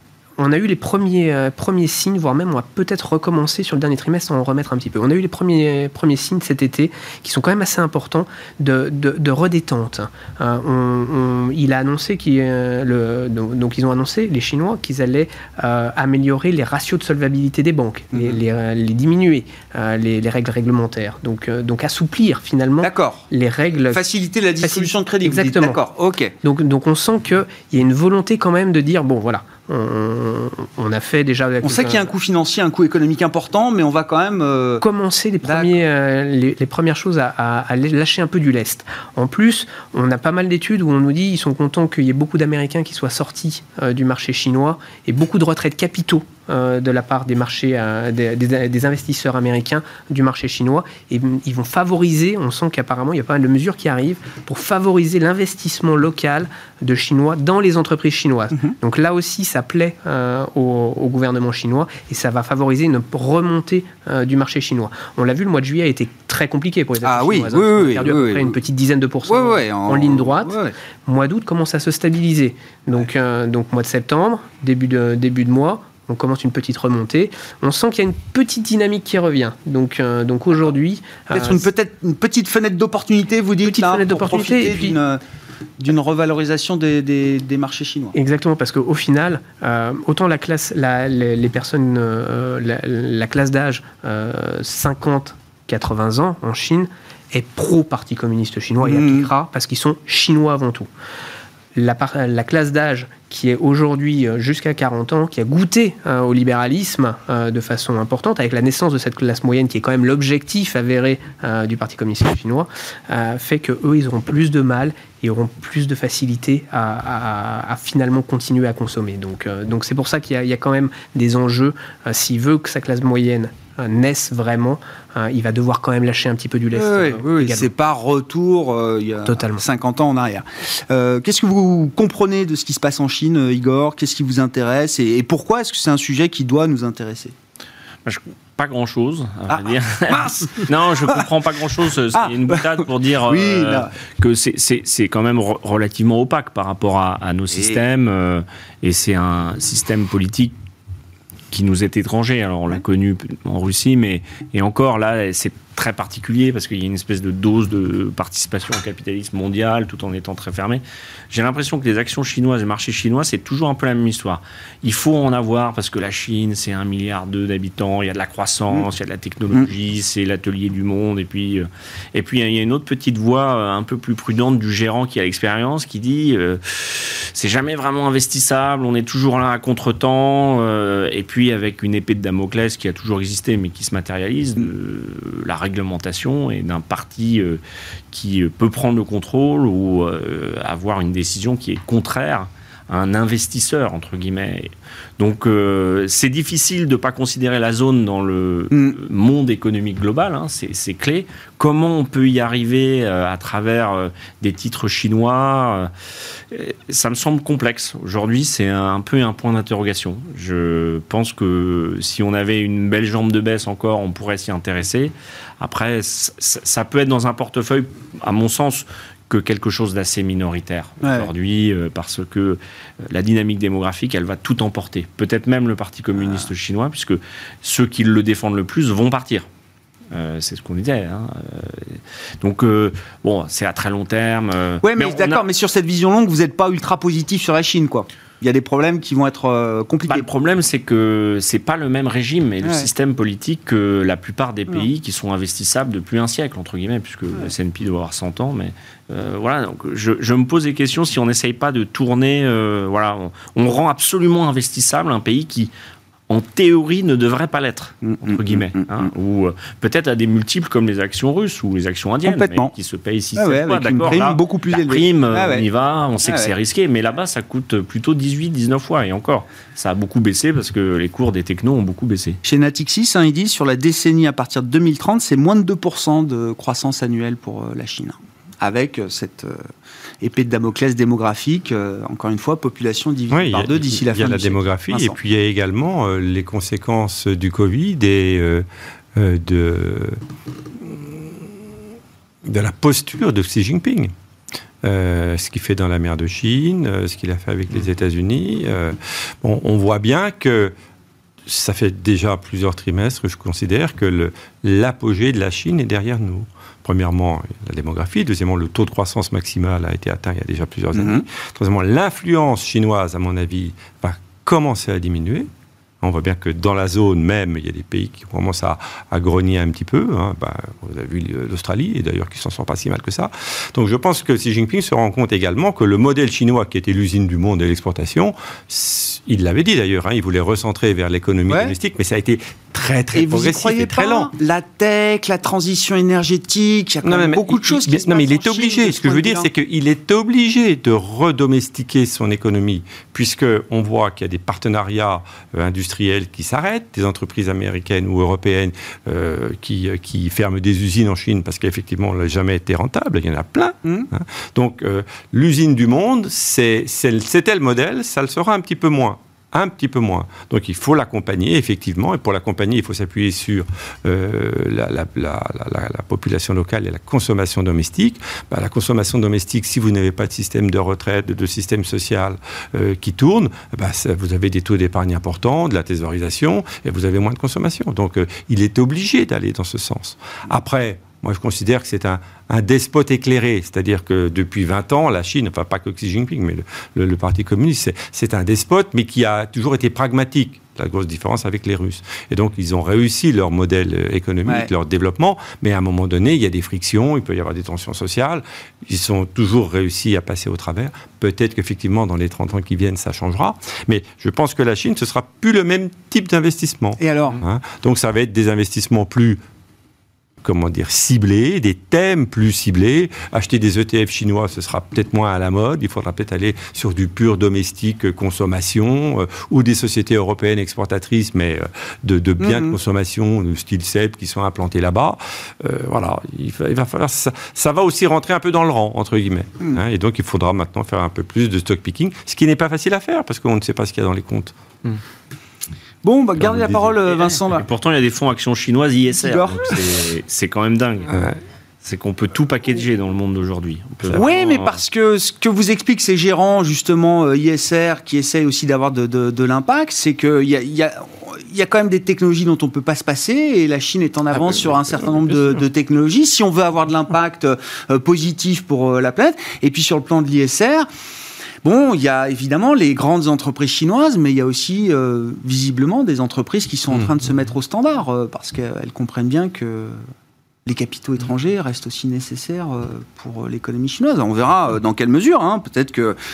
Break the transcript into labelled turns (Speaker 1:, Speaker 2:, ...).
Speaker 1: on a eu les premiers, euh, premiers signes, voire même on va peut-être recommencer sur le dernier trimestre en remettre un petit peu. On a eu les premiers, premiers signes cet été qui sont quand même assez importants de, de, redétente. Euh, il a annoncé euh, donc, ils ont annoncé les Chinois qu'ils allaient améliorer les ratios de solvabilité des banques, les, mhm. les, diminuer, les, les, règles réglementaires. Donc, donc assouplir finalement les règles.
Speaker 2: Faciliter la distribution de crédit.
Speaker 1: Exactement.
Speaker 2: D'accord. Ok.
Speaker 1: Donc, donc on sent qu'il y a une volonté quand même de dire bon voilà on, a fait déjà.
Speaker 2: On sait qu'il y a un coût financier, un coût économique important, mais on va quand même
Speaker 1: euh, commencer les, premiers, euh, les, premières choses à, lâcher un peu du lest. En plus, on a pas mal d'études où on nous dit qu'ils sont contents qu'il y ait beaucoup d'Américains qui soient sortis euh, du marché chinois et beaucoup de retraits de capitaux euh, de la part des marchés, euh, des, investisseurs américains du marché chinois. Et ils vont favoriser, on sent qu'apparemment il y a pas mal de mesures qui arrivent pour favoriser l'investissement local de Chinois dans les entreprises chinoises. Mhm. Donc là aussi, ça plaît euh, au, gouvernement chinois et ça va favoriser une remontée du marché chinois. On l'a vu, le mois de juillet a été très compliqué pour les
Speaker 2: ah, oui,
Speaker 1: chinoises.
Speaker 2: Oui, hein. oui,
Speaker 1: perdu à peu près une petite dizaine de pourcents en, ligne droite. Mois d'août commence à se stabiliser. Donc, donc mois de septembre, début de, début de mois, on commence une petite remontée. On sent qu'il y a une petite dynamique qui revient. Donc, euh, donc aujourd'hui.
Speaker 2: Peut-être une, peut une petite fenêtre d'opportunité, vous dites,
Speaker 1: petite fenêtre d'opportunité.
Speaker 2: d'une revalorisation des, des, marchés chinois.
Speaker 1: Exactement, parce qu'au final, euh, autant la classe, la, les, personnes, euh, la, classe d'âge 50-80 ans en Chine est pro-parti communiste chinois et mmh. appliquera parce qu'ils sont chinois avant tout. La, la classe d'âge qui est aujourd'hui euh, jusqu'à 40 ans, qui a goûté euh, au libéralisme euh, de façon importante, avec la naissance de cette classe moyenne qui est quand même l'objectif avéré du Parti communiste chinois, fait que eux, ils auront plus de mal et auront plus de facilité à, finalement continuer à consommer. Donc, donc c'est pour ça qu'il y, a quand même des enjeux. S'il veut que sa classe moyenne naisse vraiment, il va devoir quand même lâcher un petit peu du lest.
Speaker 2: Oui, oui, c'est pas retour il y a Totalement. 50 ans en arrière. Qu'est-ce que vous comprenez de ce qui se passe en Chine? Euh, Igor Qu'est-ce qui vous intéresse et, pourquoi est-ce que c'est un sujet qui doit nous intéresser
Speaker 3: pas grand chose, à ah, dire. non, je comprends pas grand chose. C'est ah. une boutade pour dire euh, que c'est quand même relativement opaque par rapport à, nos systèmes. Euh, et c'est un système politique qui nous est étranger. Alors on l'a connu en Russie, mais et encore là, c'est très particulier parce qu'il y a une espèce de dose de participation au capitalisme mondial tout en étant très fermé. J'ai l'impression que les actions chinoises et marchés chinois, c'est toujours un peu la même histoire. Il faut en avoir parce que la Chine, c'est un milliard d'habitants, il y a de la croissance, il y a de la technologie, c'est l'atelier du monde. Et puis, euh, et puis, il y a une autre petite voix euh, un peu plus prudente du gérant qui a l'expérience qui dit euh, c'est jamais vraiment investissable, on est toujours là à contre-temps. et puis, avec une épée de Damoclès qui a toujours existé mais qui se matérialise, la réglementation et d'un parti euh, qui peut prendre le contrôle ou euh, avoir une décision qui est contraire à un investisseur, entre guillemets. Donc euh, c'est difficile de ne pas considérer la zone dans le mm. monde économique global, hein, c'est clé. Comment on peut y arriver à travers des titres chinois Ça me semble complexe. Aujourd'hui, c'est un, peu un point d'interrogation. Je pense que si on avait une belle jambe de baisse encore, on pourrait s'y intéresser. Après, ça peut être dans un portefeuille, à mon sens, que quelque chose d'assez minoritaire aujourd'hui, euh, parce que euh, la dynamique démographique, elle va tout emporter. Peut-être même le Parti communiste ah. chinois, puisque ceux qui le défendent le plus vont partir. Euh, c'est ce qu'on disait. Hein. Donc, bon, c'est à très long terme.
Speaker 2: oui, mais, d'accord, mais sur cette vision longue, vous n'êtes pas ultra positif sur la Chine, quoi il y a des problèmes qui vont être euh, compliqués. Bah,
Speaker 3: le problème, c'est que c'est pas le même régime et le système politique que la plupart des pays qui sont investissables depuis un siècle, entre guillemets, puisque le SNP doit avoir 100 ans. Mais euh, voilà, donc je, me pose des questions si on n'essaye pas de tourner. Euh, voilà, on, rend absolument investissable un pays qui, en théorie, ne devrait pas l'être, mm, entre mm, guillemets. Mm, hein, ou euh, peut-être à des multiples comme les actions russes ou les actions indiennes, qui se payent ici.
Speaker 2: Ah ouais, d'accord, prime beaucoup plus
Speaker 3: la prime, ah on y va, on sait que c'est risqué, mais là-bas, ça coûte plutôt 18, 19 fois. Et encore, ça a beaucoup baissé parce que les cours des technos ont beaucoup baissé.
Speaker 2: Chez Natixis, hein, ils disent sur la décennie à partir de 2030, c'est moins de 2% de croissance annuelle pour euh, la Chine. Avec euh, cette épée de Damoclès démographique. Euh, encore une fois, population divisée par deux d'ici la fin
Speaker 4: du Il y a la démographie et puis il y a également euh, les conséquences du Covid et euh, de, de la posture de Xi Jinping. euh, ce qu'il fait dans la mer de Chine, euh, ce qu'il a fait avec les États-Unis. Euh, bon, on voit bien que ça fait déjà plusieurs trimestres, je considère que l'apogée de la Chine est derrière nous. Premièrement, la démographie. Deuxièmement, le taux de croissance maximal a été atteint il y a déjà plusieurs
Speaker 2: Mhm.
Speaker 4: années. Troisièmement, l'influence chinoise, à mon avis, va commencer à diminuer. On voit bien que dans la zone même, il y a des pays qui commencent à, à grogner un petit peu. hein. Ben, vous avez vu l'Australie, et d'ailleurs qui s'en sort pas si mal que ça. Donc je pense que Xi Jinping se rend compte également que le modèle chinois, qui était l'usine du monde de l'exportation, il l'avait dit d'ailleurs, hein, il voulait recentrer vers l'économie
Speaker 2: Ouais.
Speaker 4: domestique, mais ça a été très très
Speaker 2: Et vous
Speaker 4: progressif
Speaker 2: croyez
Speaker 4: et très
Speaker 2: pas
Speaker 4: lent.
Speaker 2: La tech, la transition énergétique, il y a quand
Speaker 4: Non,
Speaker 2: même
Speaker 4: mais-
Speaker 2: beaucoup de choses
Speaker 4: il-
Speaker 2: qui se
Speaker 4: Non, mais il est obligé. Ce que je veux dire, c'est qu'il est obligé de redomestiquer son économie, puisque on voit qu'il y a des partenariats euh, industriels qui s'arrêtent, des entreprises américaines ou européennes euh, qui, qui ferment des usines en Chine parce qu'effectivement, on n'a jamais été rentable. Il y en a plein.
Speaker 2: Mhm.
Speaker 4: hein. Donc, euh, l'usine du monde, c'était le modèle, ça le sera un petit peu moins un petit peu moins. Donc il faut l'accompagner, effectivement, et pour l'accompagner, il faut s'appuyer sur euh, la, la- la- la- la population locale et la consommation domestique. Bah, la consommation domestique, si vous n'avez pas de système de retraite, de système social euh, qui tourne, bah, vous avez des taux d'épargne importants, de la thésaurisation, et vous avez moins de consommation. Donc euh, il est obligé d'aller dans ce sens. Après, moi, je considère que c'est un, un despote éclairé, c'est-à-dire que depuis 20 ans, la Chine, enfin pas que Xi Jinping, mais le, le- le Parti communiste, c'est- un despote, mais qui a toujours été pragmatique. La grosse différence avec les Russes. Et donc, ils ont réussi leur modèle euh, économique,
Speaker 2: Ouais.
Speaker 4: leur développement, mais à un moment donné, il y a des frictions, il peut y avoir des tensions sociales. Ils sont toujours réussi à passer au travers. Peut-être qu'effectivement, dans les 30 ans qui viennent, ça changera. Mais je pense que la Chine, ce sera plus le même type d'investissement.
Speaker 2: Et alors?
Speaker 4: Hein? Donc ça va être des investissements plus comment dire, ciblés, des thèmes plus ciblés. Acheter des ETF chinois, ce sera peut-être moins à la mode. Il faudra peut-être aller sur du pur domestique euh, consommation euh, ou des sociétés européennes exportatrices, mais euh, de, de biens
Speaker 2: Mhm.
Speaker 4: de consommation, de style CEP, qui sont implantés là-bas. Euh, voilà, il va, il va falloir... Ça, ça va aussi rentrer un peu dans le rang, entre guillemets.
Speaker 2: Mhm.
Speaker 4: Hein, et donc, il faudra maintenant faire un peu plus de stock picking, ce qui n'est pas facile à faire, parce qu'on ne sait pas ce qu'il y a dans les comptes.
Speaker 2: Bon, bah, gardez la parole, euh, Vincent.
Speaker 3: Et pourtant, il y a des fonds actions chinoises ISR. C'est- C'est quand même dingue.
Speaker 4: Ouais.
Speaker 3: C'est qu'on peut tout packager dans le monde d'aujourd'hui.
Speaker 2: Oui,
Speaker 3: vraiment-
Speaker 2: mais parce que ce que vous expliquent ces gérants, justement, euh, ISR, qui essayent aussi d'avoir de, de- de l'impact, c'est qu'il y a, il y, a, il y a quand même des technologies dont on ne peut pas se passer, et la Chine est en avance
Speaker 4: bah,
Speaker 2: sur
Speaker 4: bien
Speaker 2: un
Speaker 4: sûr,
Speaker 2: certain nombre de, technologies, si on veut avoir de l'impact euh, positif pour euh, la planète. Et puis sur le plan de l'ISR, Bon, il y a évidemment les grandes entreprises chinoises, mais il y a aussi euh, visiblement des entreprises qui sont en
Speaker 4: Hmm.
Speaker 2: train de se mettre au standard euh, parce qu'elles comprennent bien que les capitaux étrangers restent aussi nécessaires euh, pour l'économie chinoise. On verra euh, dans quelle mesure. hein. Peut-être que